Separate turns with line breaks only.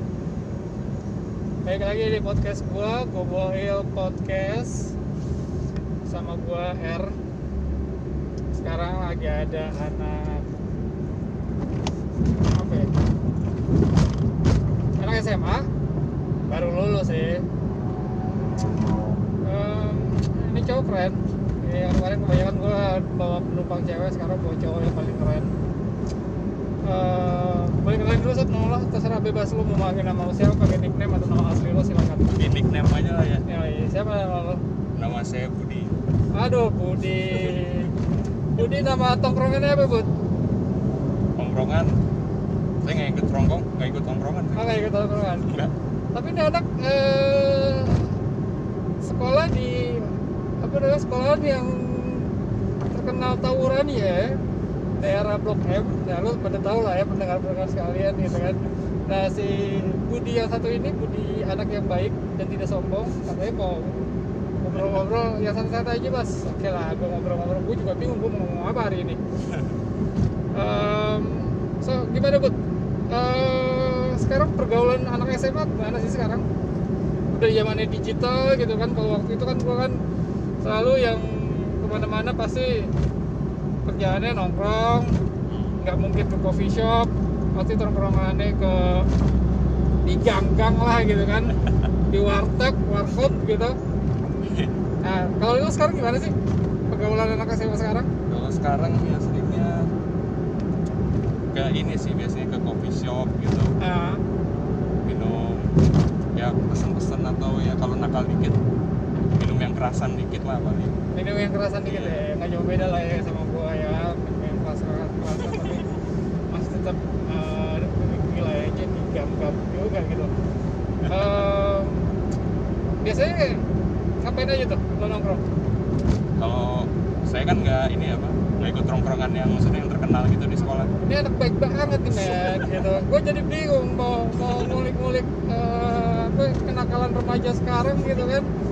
Baik lagi di podcast gua Gobohil Podcast Sama gua R Sekarang lagi ada anak Apa ya? Anak SMA Baru lulus sih Em, Ini cowok keren Ya, kemarin kebanyakan gua bawa penumpang cewek Sekarang bawa cowok yang paling keren Eh, balik lagi dulu Sat, nama lo terserah bebas lo mau pakai nama lo siapa pakai nickname atau nama asli lo silakan
Ini nickname aja lah ya.
ya iya, siapa nama lo
Nama saya Budi.
aduh Budi Budi nama tongkrongannya apa Bud?
Tongkrongan. Saya nggak ikut tongkrong, nggak ikut tongkrongan.
ah nggak ikut tongkrongan
Enggak.
tapi ini anak eh, sekolah di apa namanya sekolah yang terkenal tawuran ya daerah Blok M ya lu pada tahu lah ya pendengar-pendengar sekalian gitu kan nah si Budi yang satu ini Budi anak yang baik dan tidak sombong katanya mau ngobrol-ngobrol ya santai-santai aja mas oke lah gue ngobrol-ngobrol gue juga bingung gue mau ngomong apa hari ini Em, so gimana bud Eh, sekarang pergaulan anak SMA gimana sih sekarang udah zamannya digital gitu kan kalau waktu itu kan gua kan selalu yang kemana-mana pasti kerjaannya nongkrong nggak mungkin ke coffee shop pasti nongkrongannya ke di gang-gang lah gitu kan di warteg warkop gitu nah kalau lu sekarang gimana sih pergaulan anak SMA sekarang
Kalau sekarang ya seringnya ke ini sih biasanya ke coffee shop gitu
Ah,
minum ya pesen-pesen atau ya kalau nakal dikit minum yang kerasan dikit lah paling
minum yang kerasan dikit ya nggak jauh beda lah ya sama gua ya minum yang keras keras keras tapi masih tetap eh, gila ya jadi gam gam juga gitu Em, biasanya ngapain aja tuh lo nongkrong
kalau saya kan nggak ini apa nggak ikut tongkrongan yang maksudnya yang terkenal gitu di sekolah
ini anak baik banget nih men gitu gue jadi bingung mau mau ngulik-ngulik eh, apa kenakalan remaja sekarang gitu kan